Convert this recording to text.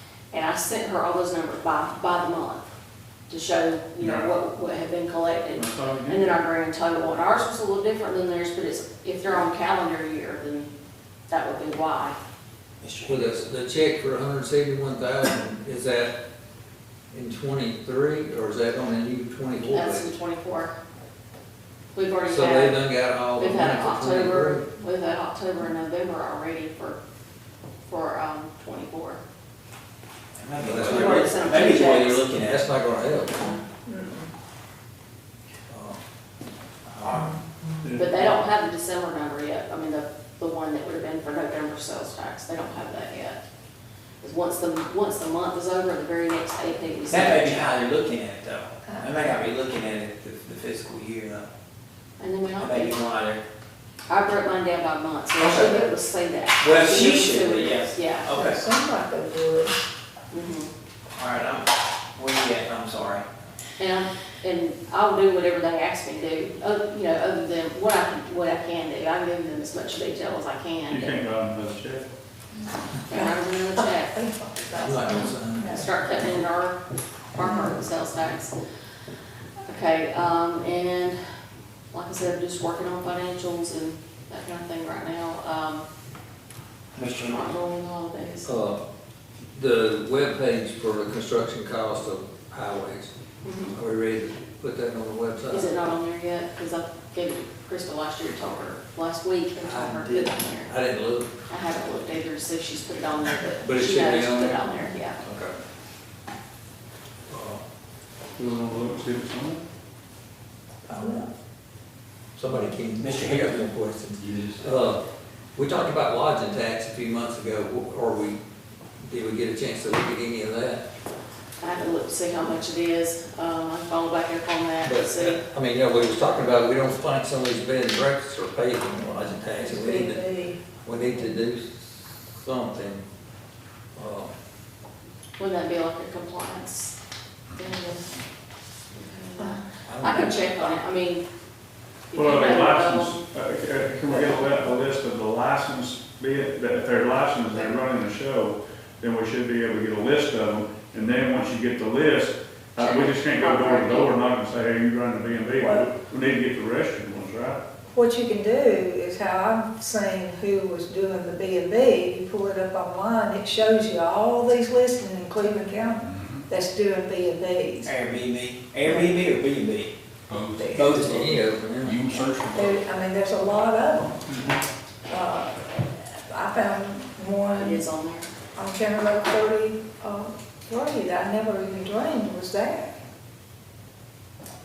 And I sent her all those numbers by, by the month to show, you know, what, what had been collected. That's all you And need. then our grand total, and ours was a little different than theirs, but it's, if they're on calendar year, then that would be why. Well, the, the check for hundred and seventy-one thousand, is that in twenty-three, or is that on a new twenty-four That's budget? in twenty-four. We've already So they had, done got all the we've had money for twenty-three? October, we've had October and November already for, for, um, twenty-four. That's We've already like- sent them Maybe two it's what you're checks. looking at. That's not gonna help. Uh, But they don't have the December number yet, I mean, the, the one that would have been for November sales tax, they don't have that yet. Because once the, once the month is over, the very next day, they receive. That may be how they're looking at it though. They may not be looking at it the the fiscal year though. And then we don't. That may be why they're I broke mine down by month, so I should be able to say that. Well, she should be, yes. Yeah. Okay, Somebody would. mhm. all right, I'm, where you at? I'm sorry. And, I'm- and I'll do whatever they ask me to do, oth- you know, other than what I, can- what I can do. I give them as much detail as I You can. can't go out and check. And I'm gonna check, I'm not gonna sign it. and start cutting into our, our current sales tax. Okay, um, and like I said, just working on financials and that kind of thing right now, um, Mr. not going holidays. Uh, the webpage for the construction cost of highways, Mhm. are we ready to put that on the Is it website? not on there yet? Because I gave it to Crystal last year, told her last week, and told her to put it on there. I didn't look. I haven't looked either to see if she's put it on there, But but it she should be knows to on put it there. on there, yeah. Okay. Uh, You wanna look, and see what's on it? I don't know. Somebody came, Mr. Mr. Hill. Harrison, question. Uh, we talked about lodging tax a few months ago, or we, did we get a chance to look at any of that? I haven't looked to see how much it is, um, I followed back up on that, to see. But, I mean, yeah, we was talking about, we don't find some of these bed and breakfasts are paid in lodging tax, and we need to, we need to do something. Uh, Wouldn't that be like a compliance? thing? don't I know. can check on it, I mean. you Well, can the have it on- license, uh, uh, can we get a a list of the license, be it, that if they're licensed, they're running the show, then we should be able to get a list of them, and then once you get the list, uh, we just can't go door to door and knock and say, hey, you run the B and Well- B, we need to get the rest of the ones, right? What you can do is how I've seen who was doing the B and B, you pull it up online, it shows you all these listed in Cleveland County that's doing B and Bs. Airbnb, Airbnb or B and B? There- Both of them. Any of them, yeah. You can search for I mean, there's a lot of them. Uh, I found um, It one is on there. on County Road thirty, uh, three that I never even dreamed was there. That's